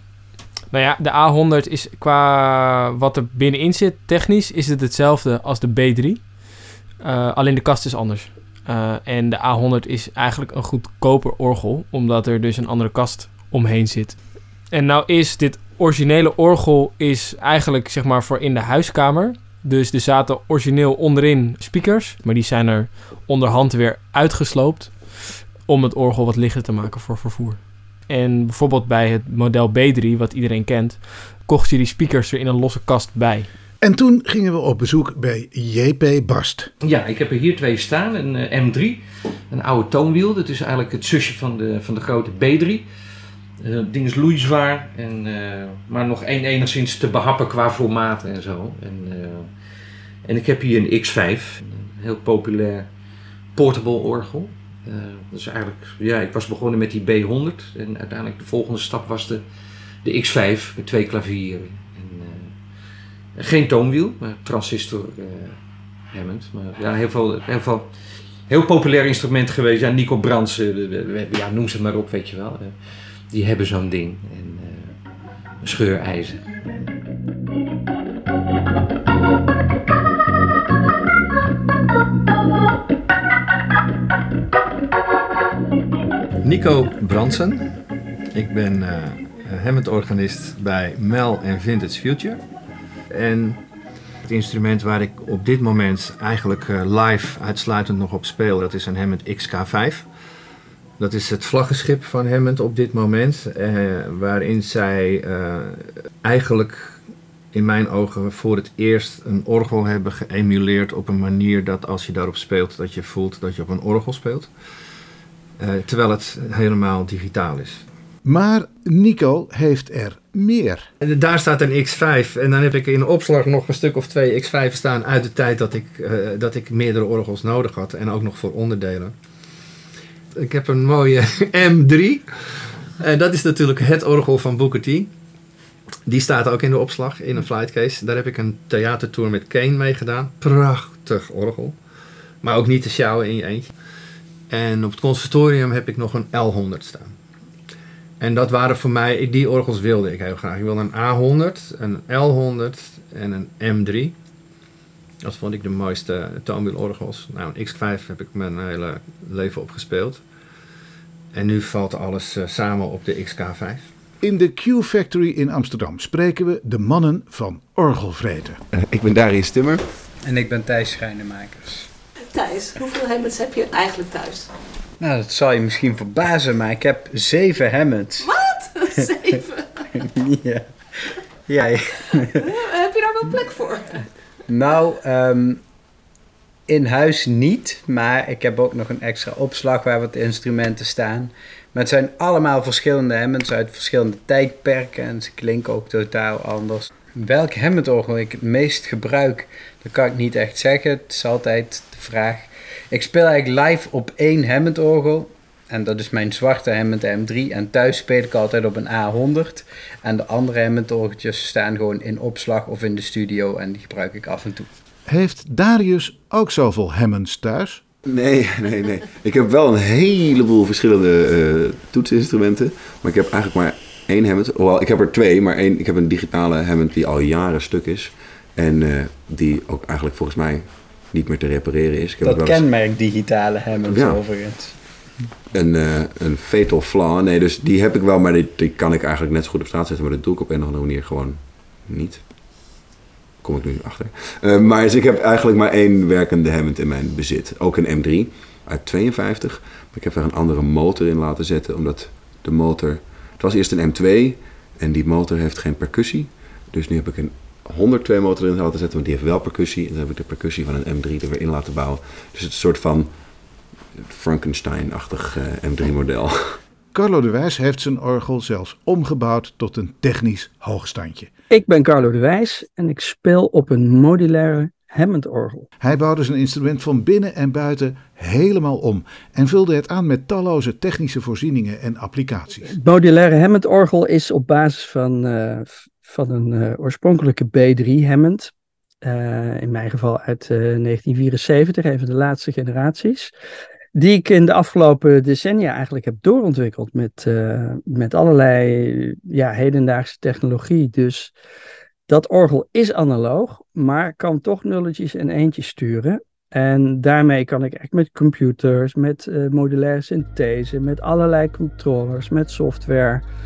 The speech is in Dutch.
Nou ja, de A100 is qua wat er binnenin zit, technisch is het hetzelfde als de B3. Eh, alleen de kast is anders. Eh, en de A100 is eigenlijk een goedkoper orgel, omdat er dus een andere kast omheen zit. En nou is dit originele orgel is eigenlijk zeg maar voor in de huiskamer. Dus er zaten origineel onderin speakers, maar die zijn er onderhand weer uitgesloopt om het orgel wat lichter te maken voor vervoer. En bijvoorbeeld bij het model B3, wat iedereen kent, kocht je die speakers er in een losse kast bij. En toen gingen we op bezoek bij JP Barst. Ja, ik heb er hier twee staan. Een eh, M3, een oude toonwiel. Dat is eigenlijk het zusje van de, van de grote B3. Eh, Het ding is loeizwaar, en, eh, maar nog een, enigszins te behappen qua formaten en zo. En, eh, en ik heb hier een X5, een heel populair portable orgel. Eh, is eigenlijk, ja, ik was begonnen met die B100 en uiteindelijk de volgende stap was de, de X5 met twee klavieren. En, geen toonwiel, maar transistor eh, Hammond. Maar ja, heel veel, heel veel heel populair instrument geweest. Ja, Nico de- ja, noem ze maar op, weet je wel. Eh, die hebben zo'n ding. En, eh, een scheurijzer. Nico Bransen. Ik ben eh Hammond-organist bij Mel Vintage Future. En het instrument waar ik op dit moment eigenlijk eh, live uitsluitend nog op speel, dat is een Hammond XK5. Dat is het vlaggenschip van Hammond op dit moment, eh, waarin zij eh, eigenlijk in mijn ogen voor het eerst een orgel hebben geëmuleerd op een manier dat als je daarop speelt, dat je voelt dat je op een orgel speelt. Eh, terwijl het helemaal digitaal is. Maar Nico heeft er meer. En daar staat een X5 en dan heb ik in de opslag nog een stuk of twee X5 staan uit de tijd dat ik, eh, dat ik meerdere orgels nodig had en ook nog voor onderdelen. Ik heb een mooie M3 en dat is natuurlijk het orgel van Booker T. Die staat ook in de opslag in een flightcase. Daar heb ik een theatertour met Kane mee gedaan. Prachtig orgel. Maar ook niet te sjouwen in je eentje. En op het conservatorium heb ik nog een L100 staan. En dat waren voor mij, die orgels wilde ik heel graag. Ik wilde een A100, een L100 en een M3. Dat vond ik de mooiste toonwielorgels. Nou, een X5 heb ik mijn hele leven op gespeeld. En nu valt alles eh, samen op de XK5. In de Q Factory in Amsterdam spreken we de mannen van Orgelvreten. Ik ben Darius Timmer. En ik ben Thijs Schrijnemakers. Thijs, hoeveel Hammonds heb je eigenlijk thuis? Nou, dat zal je misschien verbazen, maar ik heb zeven Hammonds. Wat? Zeven? ja. ja. heb je daar wel plek voor? Nou, ehm, in huis niet, maar ik heb ook nog een extra opslag waar wat instrumenten staan. Maar het zijn allemaal verschillende Hammonds uit verschillende tijdperken en ze klinken ook totaal anders. Welk Hammond-orgel ik het meest gebruik, dat kan ik niet echt zeggen. Het is altijd de vraag. Ik speel eigenlijk live op één Hammond-orgel En dat is mijn zwarte Hammond M3. En thuis speel ik altijd op een A100. En de andere Hammond orgeltjes staan gewoon in opslag of in de studio. En die gebruik ik af en toe. Heeft Darius ook zoveel Hammonds thuis? Nee, nee, nee. Ik heb wel een heleboel verschillende eh, toetsinstrumenten. Maar ik heb eigenlijk maar één Hammond. Hoewel, ik heb er twee, maar één, ik heb een digitale Hammond die al jaren stuk is. En eh, die ook eigenlijk volgens mij niet meer te repareren is. Ik heb Dat ook wel eens kenmerk digitale Hammonds Ja. overigens. Een, eh, een fatal flaw. Nee, dus die heb ik wel, maar die, die kan ik eigenlijk net zo goed op straat zetten. Maar dat doe ik op een of andere manier gewoon niet. Kom ik nu achter. Eh, maar dus ik heb eigenlijk maar één werkende Hammond in mijn bezit. Ook een M3 uit 52. Maar ik heb daar een andere motor in laten zetten. Omdat de motor... Het was eerst een M2 en die motor heeft geen percussie. Dus nu heb ik een 102 motor in laten zetten, want die heeft wel percussie. En dan heb ik de percussie van een M3 er weer in laten bouwen. Dus het is een soort van Frankenstein-achtig eh, M3-model. Carlo de Wijs heeft zijn orgel zelfs omgebouwd tot een technisch hoogstandje. Ik ben Carlo de Wijs en ik speel op een modulaire Hammond-orgel. Hij bouwde zijn instrument van binnen en buiten helemaal om en vulde het aan met talloze technische voorzieningen en applicaties. Het modulaire Hammond-orgel is op basis van, eh, van een eh, oorspronkelijke B3 Hammond. Eh, in mijn geval uit eh, 1974, een van de laatste generaties. Die ik in de afgelopen decennia eigenlijk heb doorontwikkeld met, eh, met allerlei ja, hedendaagse technologie. Dus dat orgel is analoog, maar kan toch nulletjes en eentjes sturen. En daarmee kan ik echt met computers, met eh, modulaire synthese, met allerlei controllers, met software.